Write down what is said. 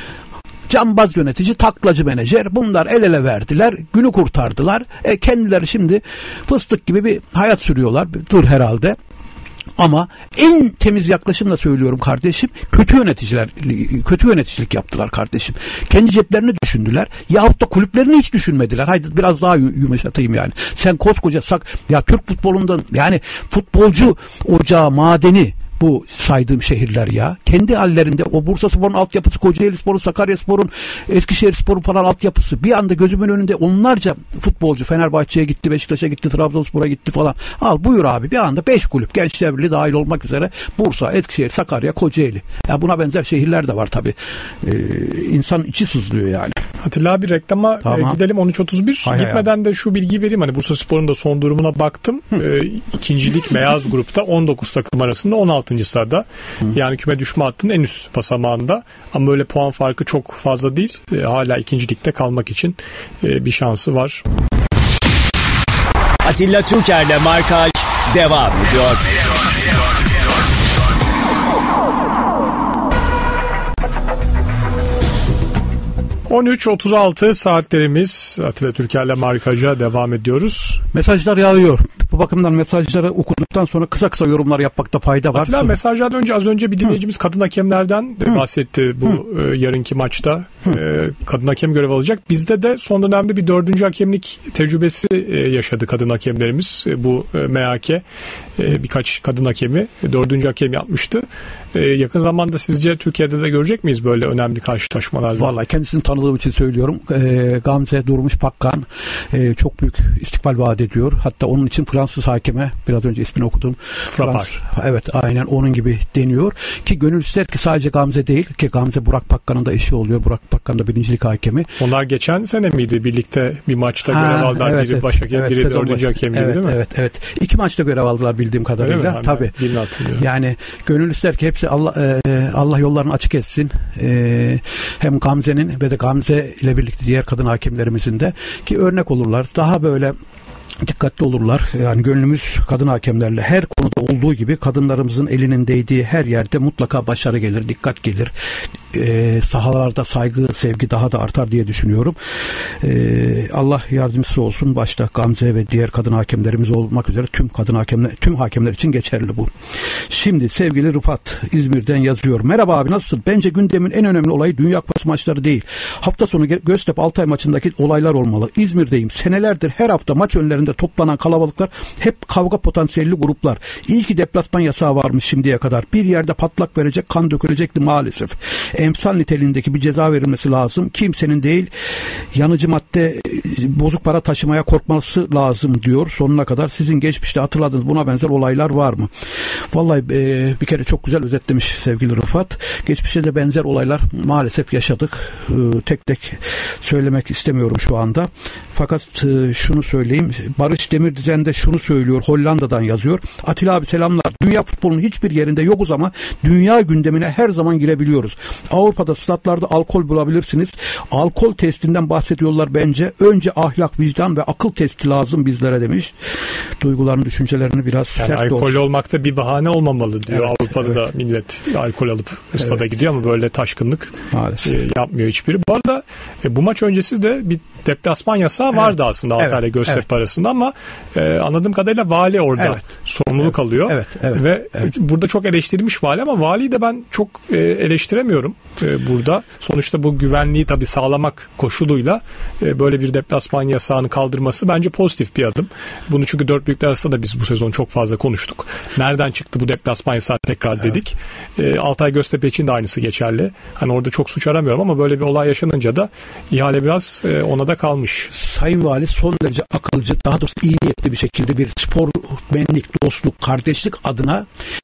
cambaz yönetici, taklacı menajer bunlar el ele verdiler, günü kurtardılar. E, kendileri şimdi fıstık gibi bir hayat sürüyorlar. Dur herhalde. Ama en temiz yaklaşımla söylüyorum kardeşim kötü yöneticiler kötü yöneticilik yaptılar kardeşim. Kendi ceplerini düşündüler. Yahut da kulüplerini hiç düşünmediler. Haydi biraz daha yumuşatayım yani. Sen koskoca sak ya Türk futbolundan yani futbolcu ocağı madeni bu saydığım şehirler ya. Kendi hallerinde o Bursa Spor'un altyapısı, Kocaeli Spor'un, Sakarya Spor'un, Eskişehir Spor'un falan altyapısı. Bir anda gözümün önünde onlarca futbolcu Fenerbahçe'ye gitti, Beşiktaş'a gitti, Trabzonspor'a gitti falan. Al buyur abi bir anda 5 kulüp Gençler Birliği dahil olmak üzere Bursa, Eskişehir, Sakarya, Kocaeli. Ya buna benzer şehirler de var tabii. Ee, insan içi sızlıyor yani. Atilla bir reklama e, tamam. e, gidelim 13.31. Hay Gitmeden hay. de şu bilgi vereyim. Hani Bursa Spor'un da son durumuna baktım. E, ikincilik beyaz grupta 19 takım arasında 16. sırada. Hı. Yani küme düşme hattının en üst basamağında. Ama böyle puan farkı çok fazla değil. E, hala ikincilikte kalmak için e, bir şansı var. Atilla Türker'le Markaj devam ediyor. 13.36 saatlerimiz Atilla Türker'le markaja devam ediyoruz. Mesajlar yağıyor. Bu bakımdan mesajları okuduktan sonra kısa kısa yorumlar yapmakta fayda var. Atilla mesajlardan önce az önce bir dinleyicimiz Hı. kadın hakemlerden Hı. bahsetti bu Hı. E, yarınki maçta. E, kadın hakem görev alacak. Bizde de son dönemde bir dördüncü hakemlik tecrübesi e, yaşadı kadın hakemlerimiz. Bu MHK birkaç kadın hakemi dördüncü hakem yapmıştı. Yakın zamanda sizce Türkiye'de de görecek miyiz böyle önemli karşılaşmalar? Vallahi kendisini tanıdığım için söylüyorum. Gamze Durmuş Pakkan çok büyük istikbal vaat ediyor. Hatta onun için Fransız hakeme biraz önce ismini okudum. Frappar. evet aynen onun gibi deniyor. Ki gönül ister ki sadece Gamze değil ki Gamze Burak Pakkan'ın da eşi oluyor. Burak Pakkan da birincilik hakemi. Onlar geçen sene miydi birlikte bir maçta ha, görev aldılar. Evet, biri evet, evet, biri dördüncü hakem evet, değil mi? Evet evet. İki maçta görev aldılar bildiğim kadarıyla. Tabii. Yani gönül ister ki hepsi Allah e, Allah yollarını açık etsin. E, hem Gamze'nin ve de Gamze ile birlikte diğer kadın hakemlerimizin de ki örnek olurlar. Daha böyle dikkatli olurlar. Yani gönlümüz kadın hakemlerle her konuda olduğu gibi kadınlarımızın elinin değdiği her yerde mutlaka başarı gelir, dikkat gelir. E, sahalarda saygı, sevgi daha da artar diye düşünüyorum. E, Allah yardımcısı olsun. Başta Gamze ve diğer kadın hakemlerimiz olmak üzere tüm kadın hakemler, tüm hakemler için geçerli bu. Şimdi sevgili Rıfat İzmir'den yazıyor. Merhaba abi nasılsın? Bence gündemin en önemli olayı Dünya Kupası maçları değil. Hafta sonu Göztepe Altay maçındaki olaylar olmalı. İzmir'deyim. Senelerdir her hafta maç önlerinde önünde toplanan kalabalıklar hep kavga potansiyelli gruplar. İyi ki deplasman yasağı varmış şimdiye kadar. Bir yerde patlak verecek kan dökülecekti maalesef. Emsal niteliğindeki bir ceza verilmesi lazım. Kimsenin değil yanıcı madde bozuk para taşımaya korkması lazım diyor sonuna kadar. Sizin geçmişte hatırladığınız buna benzer olaylar var mı? Vallahi e, bir kere çok güzel özetlemiş sevgili Rıfat. Geçmişte de benzer olaylar maalesef yaşadık. E, tek tek söylemek istemiyorum şu anda. Fakat e, şunu söyleyeyim. Barış Demirdizen de şunu söylüyor. Hollanda'dan yazıyor. Atilla abi selamlar. Dünya futbolunun hiçbir yerinde yokuz ama dünya gündemine her zaman girebiliyoruz. Avrupa'da statlarda alkol bulabilirsiniz. Alkol testinden bahsediyorlar bence. Önce ahlak, vicdan ve akıl testi lazım bizlere demiş. Duygularını, düşüncelerini biraz yani sert alkol olsun. olmakta bir bahane olmamalı diyor. Evet, Avrupa'da evet. da millet alkol alıp stada evet. gidiyor ama böyle taşkınlık Maalesef. E, yapmıyor hiçbiri. Bu arada e, bu maç öncesi de bir deplasman yasağı vardı evet. aslında Altay'la evet. Göztepe evet. arasında ama e, anladığım kadarıyla vali orada evet. sorumluluk evet. alıyor. Evet. Evet. Ve evet. burada çok eleştirilmiş vali ama valiyi de ben çok e, eleştiremiyorum e, burada. Sonuçta bu güvenliği tabii sağlamak koşuluyla e, böyle bir deplasman yasağını kaldırması bence pozitif bir adım. Bunu çünkü dört büyükler arasında da biz bu sezon çok fazla konuştuk. Nereden çıktı bu deplasman yasağı tekrar dedik. Evet. E, Altay Göztepe için de aynısı geçerli. Hani orada çok suç aramıyorum ama böyle bir olay yaşanınca da ihale biraz e, ona da kalmış. Sayın Vali son derece akılcı daha doğrusu iyi niyetli bir şekilde bir spor benlik, dostluk, kardeşlik adına